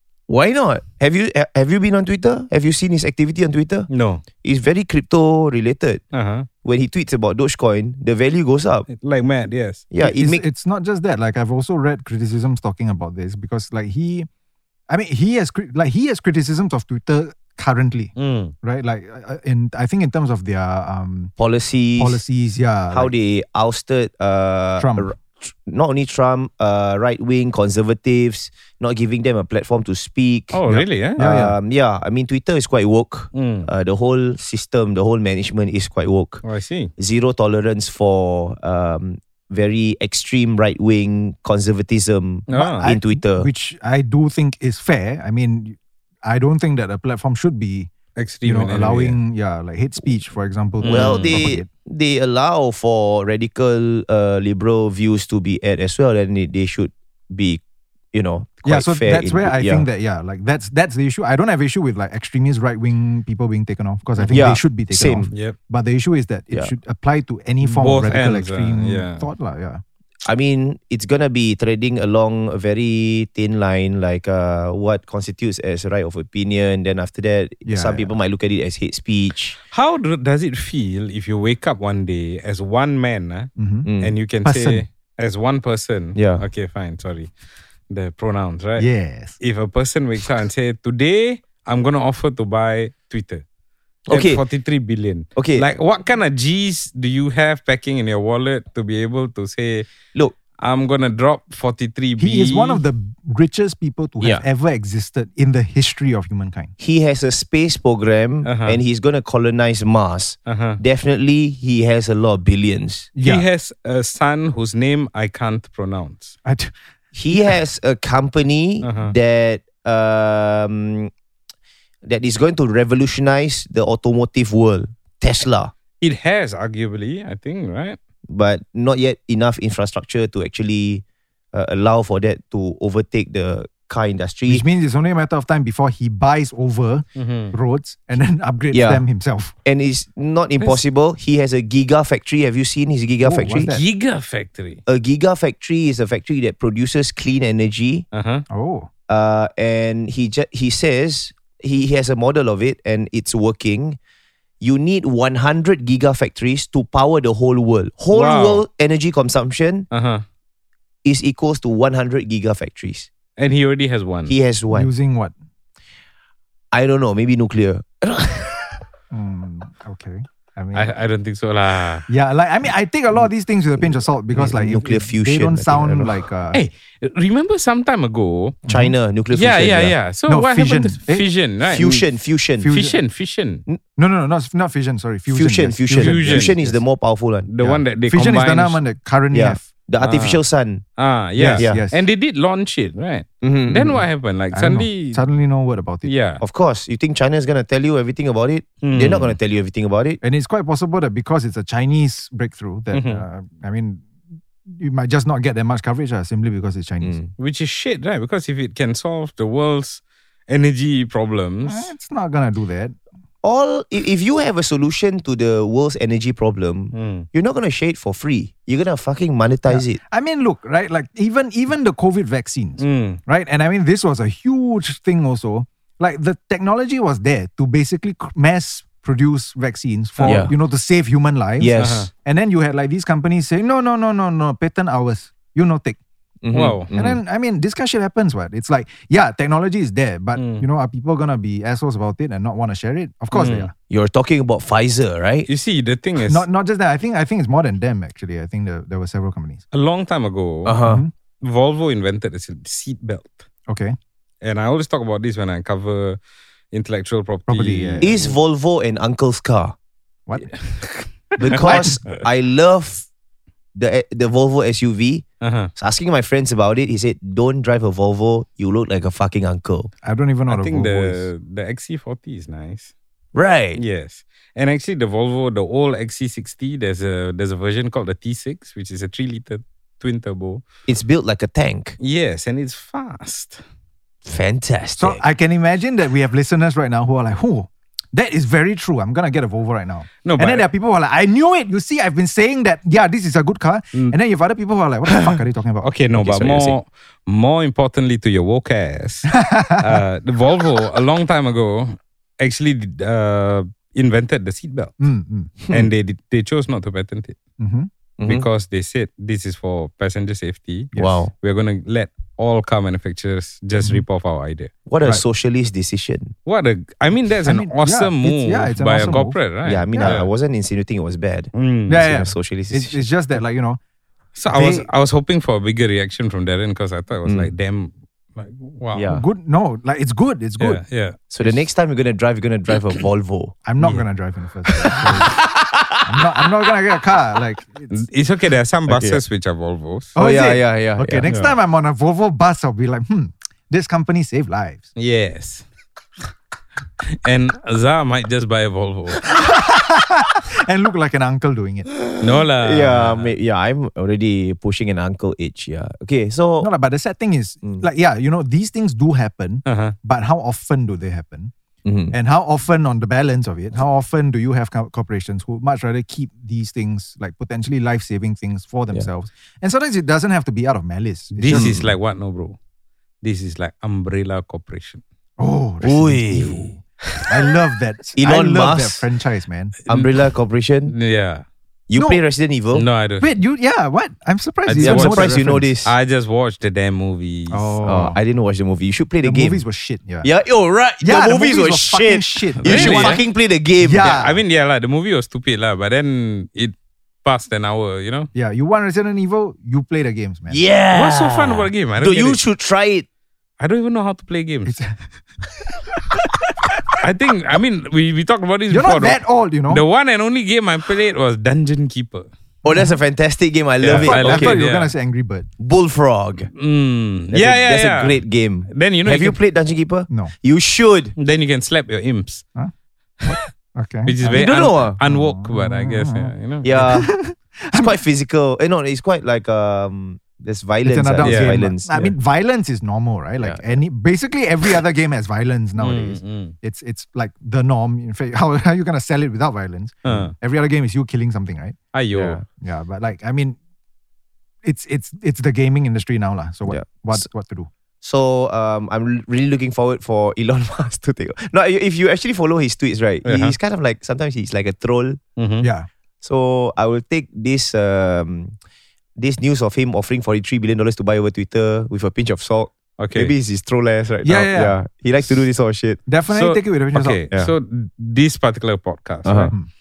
Why not? Have you ha- have you been on Twitter? Have you seen his activity on Twitter? No. It's very crypto related. Uh-huh. When he tweets about Dogecoin, the value goes up. Like mad, yes. Yeah, it it's, make, it's not just that. Like I've also read criticisms talking about this because like he, I mean he has cri- like he has criticisms of Twitter currently, Mm. right? Like uh, in I think in terms of their um policies, policies, yeah. how like, they ousted uh, Trump. r- tr- not only Trump, uh, right wing conservatives, not giving them a platform to speak. Oh, really? Eh? Yeah, yeah. Um, yeah, I mean, Twitter is quite woke. Mm. Uh, the whole system, the whole management is quite woke. Oh, I see. Zero tolerance for um, very extreme right wing conservatism Ah. in Twitter. which I do think is fair. I mean, I don't think that a platform should be Extreme you know and everything. allowing yeah like hate speech for example. to well, be they propagated. they allow for radical uh, liberal views to be aired as well, and it- they should be, you know, quite yeah, so fair that's in- where I yeah. think that yeah, like that's that's the issue. I don't have issue with like extremist right wing people being taken off because I think Yeah, they should be taken same. off. Yep. But the issue is that it Yeah. should apply to any form Both of ends, radical uh, extreme yeah. thought, lah. Yeah. I mean, it's gonna be treading along a very thin line, like uh, what constitutes as right of opinion. Then after that, Yeah, some yeah. people might look at it as hate speech. How do, does it feel if you wake up one day as one man ah, hmm Mm. and you can say Person. as one person? Yeah. Okay, fine. Sorry. The pronouns, right? Yes. If a person wakes up and say, "Today I'm gonna offer to buy Twitter." at Okay. 43 billion. Okay. Like what kind of G's do you have packing in your wallet to be able to say, Look, I'm gonna drop 43 He is one of the richest people to Yeah. have ever existed in the history of humankind. he has a space program, Uh-huh. and he's gonna colonize Mars. Uh-huh. Definitely, he has a lot of billions. He has a son whose name I can't pronounce. I d- He has a company Uh-huh. that um, that is going to revolutionize the automotive world, Tesla. It has, arguably, I think, right? but not yet enough infrastructure to actually uh, allow for that to overtake the car industry. which means it's only a matter of time before he buys over roads and then upgrades Mm-hmm. Yeah. them himself. and it's not impossible. He has a giga factory. Have you seen his giga what's factory? that? Gigafactory. A giga factory is a factory that produces clean energy. Uh-huh. Oh. Uh, and he ju- he says he, he has a model of it and it's working. You need 100 giga factories to power the whole world. Whole Wow. world energy consumption Uh-huh. is equals to 100 giga factories. And he already has one. He has one. Using what? I don't know, maybe nuclear. Hmm, okay. I mean, I, I don't think so lah. yeah, like I mean, I take a lot of these things with a pinch of salt because, like, if- Mm, Nuclear if fusion, They I don't think, I don't sound know. like. Uh, Hey, remember some time ago? China nuclear Mm-hmm. Yeah, fusion. yeah, yeah. So No, what happened? fission. To Eh? fission, right? Fusion, fusion, fusion, Fission, fission. No, no, no, not, not fission. Sorry, fusion. fusion, yes, fusion. Fusion. is the more powerful one. The one that they Fission is the combined. one that currently Yeah, have. the artificial sun. Ah, yeah. Yes, Yeah. yes. Hmm. And they did launch it, right? Mhm, Then what happened? Like I don't know. suddenly, suddenly no word about it. yeah. Of course, you think China is gonna tell you everything about it? Hmm. They're not gonna tell you everything about it. And it's quite possible that because it's a Chinese breakthrough, that Mm-hmm. uh, I mean, you might just not get that much coverage uh, simply because it's Chinese. Hmm. Mm. Which is shit, right? Because if it can solve the world's energy problems, Eh, It's not gonna do that. all if, if you have a solution to the world's energy problem, Hmm. you're not gonna share it for free. You're gonna fucking monetize it. I mean, look, right? Like even even the COVID vaccines, Hmm. right? And I mean, this was a huge thing also. Like the technology was there to basically c- mass produce vaccines for Yeah. you know to save human lives. Yes. Uh-huh. And then you had like these companies saying, no, no, no, no, no, patent ours. You know, take. Wow. Mm-hmm. And then Mm. I mean, this kind of shit happens, right? It's like, yeah, technology is there, but Mm. you know, are people gonna be assholes about it and not want to share it? Of course they are. You're talking about Pfizer, right? Hmm. You see, the thing is, Not not just that. I think I think it's more than them actually. I think there, there were several companies. a long time ago, huh. Uh-huh. Volvo invented a seat belt. Okay. And I always talk about this when I cover intellectual property. Property, and- yeah. Is Volvo an uncle's car? What? Because I love the the Volvo SUV. Uh-huh. So asking my friends about it, he said, "Don't drive a Volvo. You look like a fucking uncle." I don't even I know the think Volvo is. the, the XC40 is nice. Right. Yes. And actually, the Volvo, the old XC60, there's a there's a version called the T6, which is a three liter twin turbo. It's built like a tank. Yes, and it's fast. Fantastic. So I can imagine that we have listeners right now who are like, oh, that is very true. I'm gonna get a Volvo right now. No, and but- then there are people who are like, I knew it. You see, I've been saying that. Yeah, this is a good car. And then you have other people who are like, what the fuck are they talking about? Mm. Okay, no, but sorry, you're more more importantly to your woke ass, uh, the Volvo a long time ago actually did, uh, invented the seatbelt, Mm, mm. and they did, they chose not to patent it Mhm. because they said this is for passenger safety. Wow. we're gonna let all car manufacturers just Mm-hmm. rip off our idea. what a socialist decision. What a! I mean, that's I an mean, yeah, awesome it's- move yeah, it's an by awesome a move. corporate, right? Yeah, I mean, I, I Yeah. wasn't insinuating it was bad. Mm. Yeah, Saying yeah. a Socialist It's, decision. it's just that, like, you know, So I was They- Mm. I was hoping for a bigger reaction from Darren because I thought it was like damn, like wow. Yeah. good. No, like, it's good. It's good. Uh. Yeah, yeah. So the next time you're gonna drive, you're gonna drive a Volvo. I'm not gonna drive in the first place. I'm not, I'm not gonna get a car. Like, it's, It's okay. There are some buses which are Volvos. Oh, is yeah, it? yeah, yeah. okay, yeah. next time I'm on a Volvo bus, I'll be like, hmm, this company saved lives. Yes. and Za might just buy a Volvo. and look like an uncle doing it. No, No lah. yeah, may, yeah. I'm already pushing an uncle age. Yeah. Okay. So like, but the sad thing is, Mm. like, yeah, you know, these things do happen, Uh-huh. but how often do they happen? Mhm. And how often, on the balance of it, how often do you have co- corporations who much rather keep these things, like potentially life saving things, for themselves? And sometimes it doesn't have to be out of malice. It's This is just, like what, no, bro? This is like Umbrella Corporation. oh, Ui. Resident Evil. I love that. I Elon love that Musk. franchise, man. Umbrella Corporation, Yeah. you No. play Resident Evil. No, I don't. Wait, you? Yeah, what? I'm I surprised. you just I'm watched don't know the surprised you know reference. this. I just watched the damn movies. Oh, Oh, I didn't watch the movie. You should play the, the game. movies were shit. Yeah. yeah, yo, right. Yeah, the, movies, were, shit. fucking shit. You should Really? fucking play the game. Yeah. I mean, yeah, like the movie was stupid, lah. But then it passed an hour, you know. Yeah, you want Resident Evil, you play the games, man. Yeah. What's so fun about the game? I don't. Dude, get you it. should try it. I don't even know how to play games. I think. I mean, we we talked about this You're before. not the- that old, you know. The one and only game I played was Dungeon Keeper. Oh, that's a fantastic game. I love I it. love I Okay, thought you were yeah. gonna say Angry Bird. Bullfrog. Mm. That's yeah, a, yeah, That's yeah. a great game. Then you know Have you you can, played Dungeon Keeper? No. You should. then you can slap your imps, Okay. which is very don't un- know, ah? unwoke, but I guess yeah, you know. Yeah. it's quite physical. Eh, no, it's quite like um. There's violence. it's an ah, adult there's game. violence. I mean, violence is normal, right? Like any, basically every other game has Hmm. violence Mm, nowadays. It's it's like the norm. In fact, how, how are you gonna sell it without violence? Uh. Every other game is you killing something, right? Ayo. Yeah, but like I mean, it's it's it's the gaming industry now, lah. So what Yeah. what what to do? So um, I'm l- really looking forward for Elon Musk to take. o- No, i- if you actually follow his tweets, right? he- Uh-huh. He's kind of like sometimes he's like a troll. Mhm. Yeah. So I will take this um, this news of him offering 43 billion dollars to buy over Twitter with a pinch of salt. Okay. Maybe it's his troll ass right Yeah, now. yeah, yeah. He likes to do this sort of shit. So- Definitely take it with a pinch of salt. okay. Yeah. So this particular podcast, Uh-huh. right,